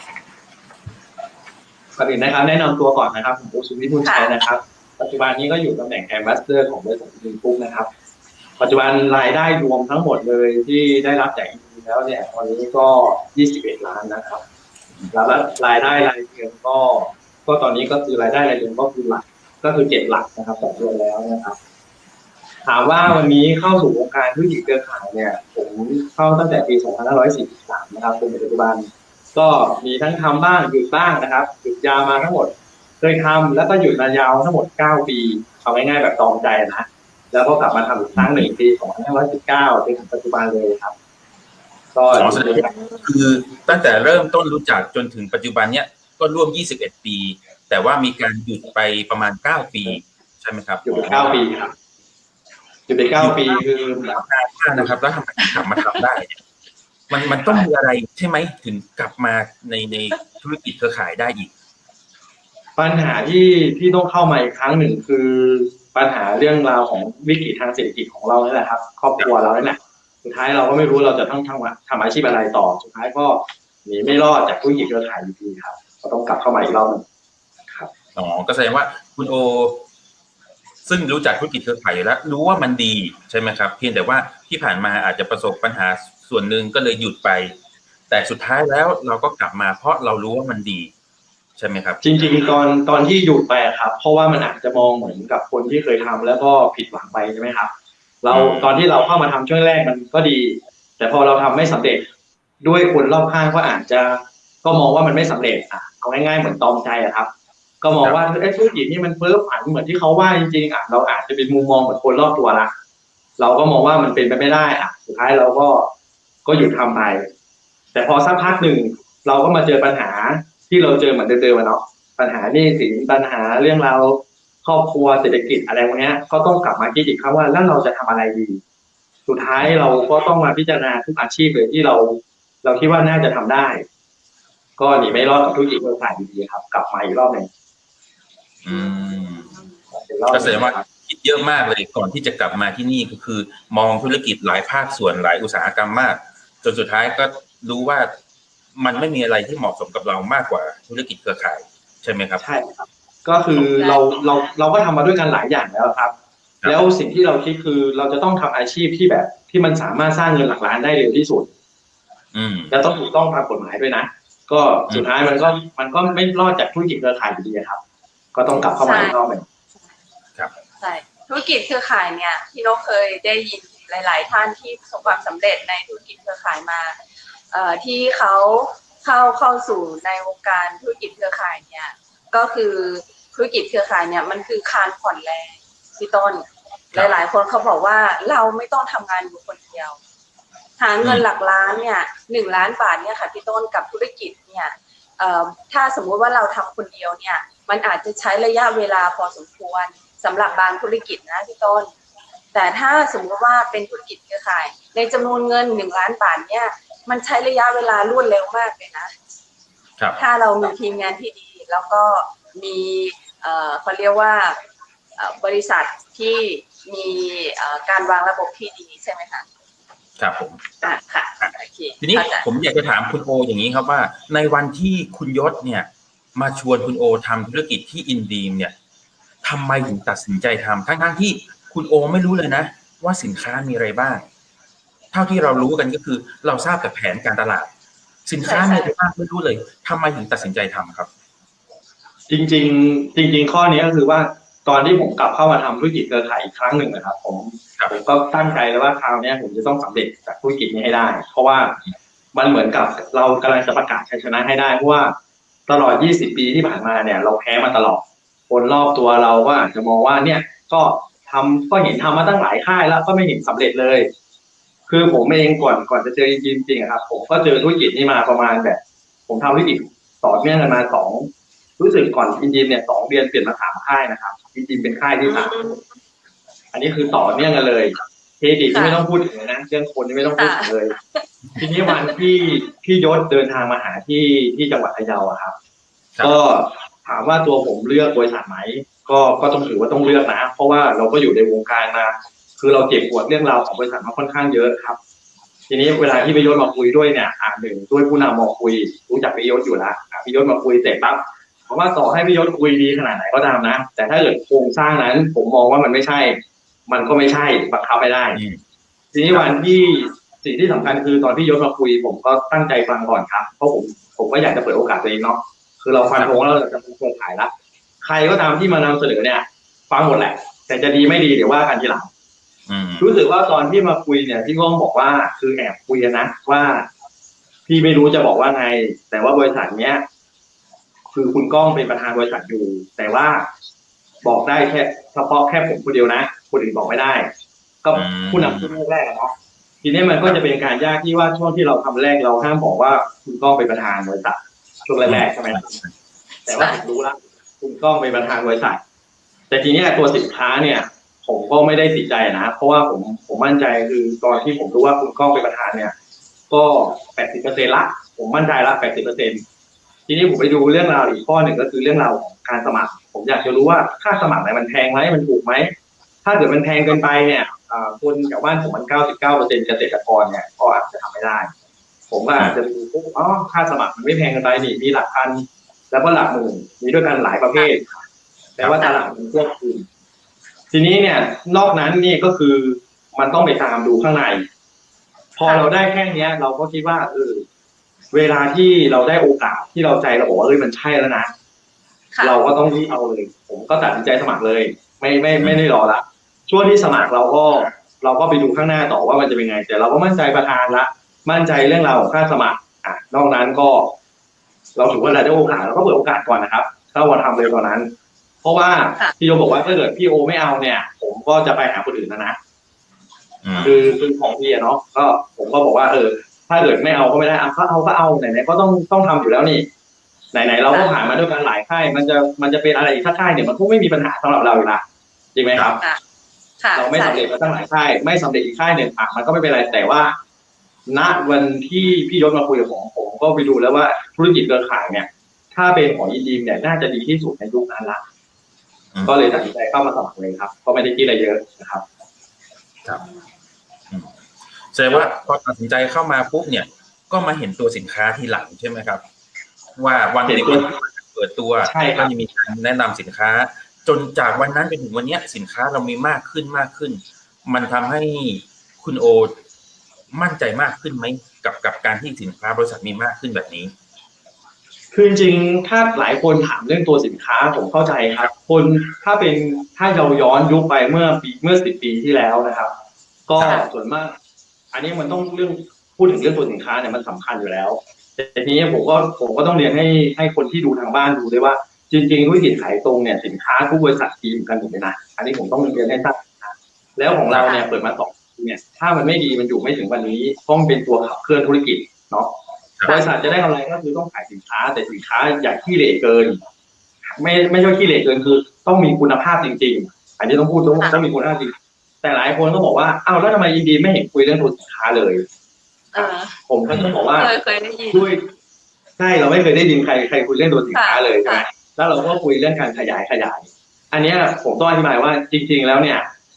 ก่อนอื่นนะครับแนะนำตัวก่อนนะครับผมโอสุวิทย์บุญชัยนะครับ ปัจจุบันนี้ก็อยู่ตำแหน่งแอมบาสเดอร์ของบริษัทอินปุ๊กนะครับ ปัจจุบันรายได้รวมทั้งหมดเลยที่ได้รับจากอินแล้วเนี่ยตอนนี้ก็ 21 ล้านนะครับ แล้วรายได้รายเดือนก็ ก็ตอนนี้ก็คือรายได้รายเดือนก็คือหลัก ก็คือเจ็ดหลักนะครับต่อเดือนแล้วนะครับ ถามว่าวันนี้เข้าสู่วงการธุรกิจเครือข่ายเนี่ย ผมเข้าตั้งแต่ปี2543นะครับจนปัจจุบัน ก็มีทั้งทำบ้างหยุดบ้างนะครับหยุดยาวมาทั้งหมดเคยทำแล้วก็หยุดมายาวทั้งหมด 9 ปีเอาง่ายๆแบบตองใจนะแล้วก็กลับมาทำอีกครั้งหนึ่งปี2519จนถึงปัจจุบันเลยครับก็คือตั้งแต่เริ่มต้นรู้จักจนถึงปัจจุบันเนี้ยก็ร่วม 21 ปี แต่ว่ามีการหยุดไปประมาณ9ปี ใช่ไหมครับอยู่ไป9ปีครับอยู่ไป9ปีคือนานมากนะครับ แล้วทำไมถึงกลับมาทำได้เนี่ยมันมันต้องมีอะไรใช่ไหมถึงกลับมาในในธุรกิจเครือข่ายได้อีก ปัญหาที่ที่ต้องเข้ามาอีกครั้งหนึ่งคือปัญหาเรื่องราวของวิกฤตทางเศรษฐกิจของเรานี่แหละครับ ครอบครัวเราเนี่ยแหละสุดท้ายเราก็ไม่รู้เราจะต้องทำทำอาชีพอะไรต่อ สุดท้ายก็หนีไม่รอดจากธุรกิจเครือข่ายอยู่ดีครับ ก็ต้องกลับเข้ามาอีกรอบหนึงครับ อ๋อก็แสดงว่าคุณโอ ซึ่งรู้จักธุรกิจเครือข่ายอยู่แล้ว รู้ว่ามันดีใช่ไหมครับ เพียงแต่ว่าที่ผ่านมาอาจจะประสบปัญหาส่วนหนึ่งก็เลยหยุดไป แต่สุดท้ายแล้วเราก็กลับมา เพราะเรารู้ว่ามันดี ใช่ไหมครับ จริงๆตอนตอนที่หยุดไปอะครับ เพราะว่ามันอาจจะมองเหมือนกับคนที่เคยทำแล้วก็ผิดหวังไปใช่ไหมครับ เราอืมตอนที่เราเข้ามาทำช่วงแรกมันก็ดี แต่พอเราทำไม่สำเร็จด้วยคนรอบข้างก็อาจจะก็มองว่ามันไม่สำเร็จอะเอาง่ายๆเหมือนตอมใจอะครับ ก็มองว่าไอ้ธุรกิจนี่มันเพิ่มผันเหมือนที่เขาว่าจริงๆอะเราอาจจะเป็นมุมมองเหมือนคนรอบตัวละเราก็มองว่ามันเป็นไปไม่ได้อะสุดท้ายเราก็ก็หยุดทำไป แต่พอสักพักหนึ่งเราก็มาเจอปัญหาที่เราเจอเหมือนเดิมๆอะเนาะปัญหาหนี้สินปัญหาเรื่องราวครอบครัวเศรษฐกิจอะไรพวกเนี้ยก็ต้องกลับมาคิดอีกครั้งว่าแล้วเราจะทำอะไรดี สุดท้ายเราก็ต้องมาพิจารณาทุกอาชีพเลยที่เรา เราคิดว่าน่าจะทำได้ ก็หนีไม่รอดกับธุรกิจเครือข่ายดีๆครับ กลับมาอีกรอบหนึ่ง อืมอีรอบหก็นึ่งแสดงว่าคิดเยอะมากเลยก่อนที่จะกลับมาที่นี่ก็คือ มองธุรกิจหลายภาคส่วนหลายอุตสาหกรรมมาก จนสุดท้ายก็รู้ว่ามันไม่มีอะไรที่เหมาะสมกับเรามากกว่าธุรกิจเครือข่าย ใช่ไหมครับ ใช่ครับ ก็คือเราเราเราก็ทำมาด้วยกันหลายอย่างแล้วครับครับ แล้วสิ่งที่เราคิดคือเราจะต้องทำอาชีพที่แบบ ที่มันสามารถสร้างเงินหลักล้านได้เร็วที่สุด อืมและต้องถูกต้องตามกฎหมายด้วยนะก็สุดท้ายมันก็มันก็ไม่รอดจากธุรกิจเครือข่ายอยู่ดีอะครับ ก็ต้องกลับเข้ามาอีกรอบหนึ่งใช่ธุรกิจเครือข่ายเนี่ยพี่นกเคยได้ยินหลาย ๆ ท่านที่ประสบความสำเร็จในธุรกิจเครือข่ายมาเอ่อที่เขาเข้าเข้าสู่ในวงการธุรกิจเครือข่ายเนี่ยก็คือธุรกิจเครือข่ายเนี่ยมันคือคานผ่อนแรงพี่ต้นครัหบลาย ๆ คนเขาบอกว่าเราไม่ต้องทำงานอยู่คนเดียว หาเงินหลักล้านเนี่ยหนึ่งล้านบาทเนี่ยค่ะพี่ต้นกับธุรกิจเนี่ยเอ่อ ถ้าสมมุติว่าเราทำคนเดียวเนี่ย มันอาจจะใช้ระยะเวลาพอสมควรสำหรับบางธุรกิจนะพี่ต้น แต่ถ้าสมมติว่าเป็นธุรกิจเครือข่าย ในจำนวนเงินหนึ่งล้านบาทเนี่ยมันใช้ระยะเวลารวดเร็วมากเลยนะครับถ้าเรามีทีมงานที่ดี แล้วก็มีเอ่อเขาเรียกว่าเอ่อบริษัทที่มีเอ่อการวางระบบที่ดีใช่ไหมคะ ครับผมอะค่ะโอเคทีนี้เข้าใจ ผมอยากจะถามคุณโออย่างนี้ครับว่า ในวันที่คุณยศเนี่ย มาชวนคุณโอทำธุรกิจที่อินดีมเนี่ยทำไมถึงตัดสินใจทำทั้งๆที่คุณโอไม่รู้เลยนะ ว่าสินค้ามีอะไรบ้าง เท่าที่เรารู้กันก็คือ เราทราบแต่แผนการตลาด สินค้ามีอะไรบ้างไม่รู้เลยทำไมถึงตัดสินใจทำครับ จริงๆ จริง ๆ ข้อนี้ก็คือว่าตอนที่ผมกลับเข้ามาทำธุรกิจเครือข่ายอีกครั้งหนึ่งนะครับ ผมครับ ผมก็ตั้งใจแล้วว่าคราวนี้ผมจะต้องสำเร็จจากธุรกิจนี้ให้ได้ เพราะว่ามันเหมือนกับเรากำลังจะประกาศชัยชนะให้ได้เพราะว่าตลอด 20 ปีที่ผ่านมาเนี่ย เราแพ้มาตลอด คนรอบตัวเราก็อาจจะมองว่าเนี่ยก็ทำก็เห็นทำมาตั้งหลายค่ายแล้วก็ไม่เห็นสำเร็จเลย คือผมเองก่อนก่อนจะเจอจริงจริงครับ ผมก็เจอธุรกิจนี้มาประมาณแบบ ผมทำธุรกิจต่อเนื่องกันมาสองรู้สึกก่อนอินดีมเนี่ยสองเดือนเปลี่ยนมาสามค่ายนะครับอินดีมเป็นค่ายที่สาม อันนี้คือต่อเนื่องกันเลยเครดิตนี่ไม่ต้องพูดถึงเลยนะเรื่องคนนี่ไม่ต้องพูดถึงเลย ทีนี้วันที่พี่ยศเดินทางมาหาที่ที่จังหวัดพะเยาอะครับครับ ก็ถามว่าตัวผมเลือกบริษัทไหมก็ก็ต้องถือว่าต้องเลือกนะ เพราะว่าเราก็อยู่ในวงการมา คือเราเจ็บปวดเรื่องราวของบริษัทมาค่อนข้างเยอะครับ ทีนี้เวลาที่พี่ยศมาคุยด้วยเนี่ยอ่าหนึ่งด้วยผู้นำมาคุย รู้จักพี่ยศอยู่แล้วอะพี่ยศมาคุยเสร็จปั๊บเพราะว่าต่อให้พี่ยศคุยดีขนาดไหนก็ตามนะ แต่ถ้าเกิดโครงสร้างนั้นผมมองว่ามันไม่ใช่ มันก็ไม่ใช่บังคับไม่ได้อืมทีนี้วันที่สิ่งที่สำคัญคือตอนที่ยศมาคุย ผมก็ตั้งใจฟังก่อนครับ เพราะผมผมก็อยากจะเปิดโอกาสตัวเองเนาะคือเราฟันธงแล้วเราจะเป็นคนขายละใครก็ตามที่มานำเสนอเนี่ย ฟังหมดแหละ แต่จะดีไม่ดีเดี๋ยวว่ากันทีหลังอืมรู้สึกว่าตอนที่มาคุยเนี่ยพี่ก้องบอกว่าคือแอบคุยกันนะว่าพี่ไม่รู้จะบอกว่าไง แต่ว่าบริษัทเนี้ยคือคุณก้องเป็นประธานบริษัทอยู่ แต่ว่าบอกได้แค่เฉพาะแค่ผมคนเดียวนะ คนอื่นบอกไม่ได้ ก็ผู้นำช่วงแรกๆอะเนาะทีนี้มันก็จะเป็นการยากที่ว่าช่วงที่เราทำแรกเราห้ามบอกว่าคุณก้องเป็นประธานบริษัทช่วงแรกๆใช่ไหมแต่ว่าผมรู้แล้วคุณก้องเป็นประธานบริษัทแต่ทีเนี้ยตัวสินค้าเนี่ย ผมก็ไม่ได้ติดใจนะเพราะว่าผมผมมั่นใจคือตอนที่ผมรู้ว่าคุณก้องเป็นประธานเนี่ย ก็แปดสิบเปอร์เซ็นละผมมั่นใจละแปดสิบเปอร์เซ็นทีนี้ผมไปดูเรื่องราวอีกข้อหนึ่งก็คือเรื่องราวของการสมัคร ผมอยากจะรู้ว่าค่าสมัครเนี่ยมันแพงไหมมันถูกไหม ถ้าเกิดมันแพงเกินไปเนี่ยอ่าคนแถวบ้านผมมันเก้าสิบเก้าเปอร์เซ็นเกษตรกรเนี่ยก็อาจจะทำไม่ได้ ผมก็อาจจะดูปุ๊บอ๋อค่าสมัครมันไม่แพงเกินไปนี่มีหลักพัน แล้วก็หลักหมื่นมีด้วยกันหลายประเภทแต่ว่าตลาดมันควบคุมทีนี้เนี่ย นอกนั้นนี่ก็คือมันต้องไปตามดูข้างใน พอเราได้แค่เนี้ย เราก็คิดว่าเออเวลาที่เราได้โอกาสที่เราใจเราบอกว่าเอ้ยมันใช่แล้วนะค่ะเราก็ต้องรีบเอาเลย ผมก็ตัดสินใจสมัครเลย ไม่ไม่ไม่ได้รอละ ช่วงที่สมัครเราก็เราก็ไปดูข้างหน้าต่อว่ามันจะเป็นไง แต่เราก็มั่นใจประธานละ มั่นใจเรื่องราวของค่าสมัคร อะนอกนั้นก็ เราถือว่าเราได้โอกาสเราก็เปิดโอกาสก่อนนะครับ ถ้าวันทำเลยตอนนั้น เพราะว่าค่ะพี่โยบอกว่าถ้าเกิดพี่โอไม่เอาเนี่ย ผมก็จะไปหาคนอื่นแล้วนะอืมคือคือของพี่อะเนาะก็ผมก็บอกว่า เออ ถ้าเกิดไม่เอาก็ไม่ได้เอาก็เอาก็เอาไหนๆก็ต้องต้องทำอยู่แล้วนี่ไหนๆเราก็ผ่านมาด้วยกันหลายค่ายมันจะมันจะเป็นอะไรอีกถ้าค่ายเนี่ยมันคงไม่มีปัญหาสำหรับเราอยู่ละจริงไหมครับค่ะค่ะ เราไม่สำเร็จมาตั้งหลายค่าย ไม่สำเร็จอีกค่ายหนึ่งอะมันก็ไม่เป็นไรแต่ว่า ณวันที่พี่ยศมาคุยกับผมผมก็ไปดูแล้วว่าธุรกิจเครือข่ายเนี่ย ถ้าเป็นของยีดีมเนี่ยน่าจะดีที่สุดในยุคนั้นละอืมก็เลยตัดสินใจเข้ามาสมัครเลยครับ ก็ไม่ได้คิดอะไรเยอะนะครับแสดงว่าพอตัดสินใจเข้ามาปุ๊บเนี่ย ก็มาเห็นตัวสินค้าทีหลังใช่ไหมครับ ว่าวันเห็นในตัววันเปิดตัวใช่ครับก็จะมีการแนะนำสินค้า จนจากวันนั้นไปถึงวันเนี้ยสินค้าเรามีมากขึ้นมากขึ้น มันทำให้คุณโอมั่นใจมากขึ้นไหมกับกับการที่สินค้าบริษัทมีมากขึ้นแบบนี้คือจริงๆถ้าหลายคนถามเรื่องตัวสินค้าผมเข้าใจครับ คนถ้าเป็นถ้าเราย้อนยุคไปเมื่อปีเมื่อสิบปีที่แล้วนะครับ ก็ครับส่วนมาก อันนี้มันต้องเรื่องพูดถึงเรื่องตัวสินค้าเนี่ยมันสำคัญอยู่แล้วแต่ทีนี้ผมก็ผมก็ต้องเรียนให้ให้คนที่ดูทางบ้านดูด้วยว่า จริงๆธุรกิจขายตรงเนี่ยสินค้าทุกบริษัทดีเหมือนกันหมดเลยนะอันนี้ผมต้องเรียนให้ทราบนะแล้วของเราเนี่ยเปิดมาสองปีเนี่ย ถ้ามันไม่ดีมันอยู่ไม่ถึงวันนี้ต้องเป็นตัวขับเคลื่อนธุรกิจเนาะครับบริษัทจะได้กำไรก็คือต้องขายสินค้า แต่สินค้าอย่าขี้เหร่เกิน ไม่ไม่ใช่ขี้เหร่เกินคือ ต้องมีคุณภาพจริง ๆ อันนี้ต้องพูดต้องค่ะต้องมีคุณภาพจริงแต่หลายคนก็บอกว่าอ้าวแล้วทำไมยินดีไม่เห็นคุยเรื่องตัวสินค้าเลยเออผมก็ต้องบอกว่าเคยเคยได้ยินด้วยใช่เราไม่เคยได้ยินใครใครคุยเรื่องตัวสินค้าเลยใช่ไหมค่ะ แล้วเราก็คุยเรื่องการขยายขยาย อันเนี้ยผมต้องอธิบายว่าจริง ๆ แล้วเนี่ย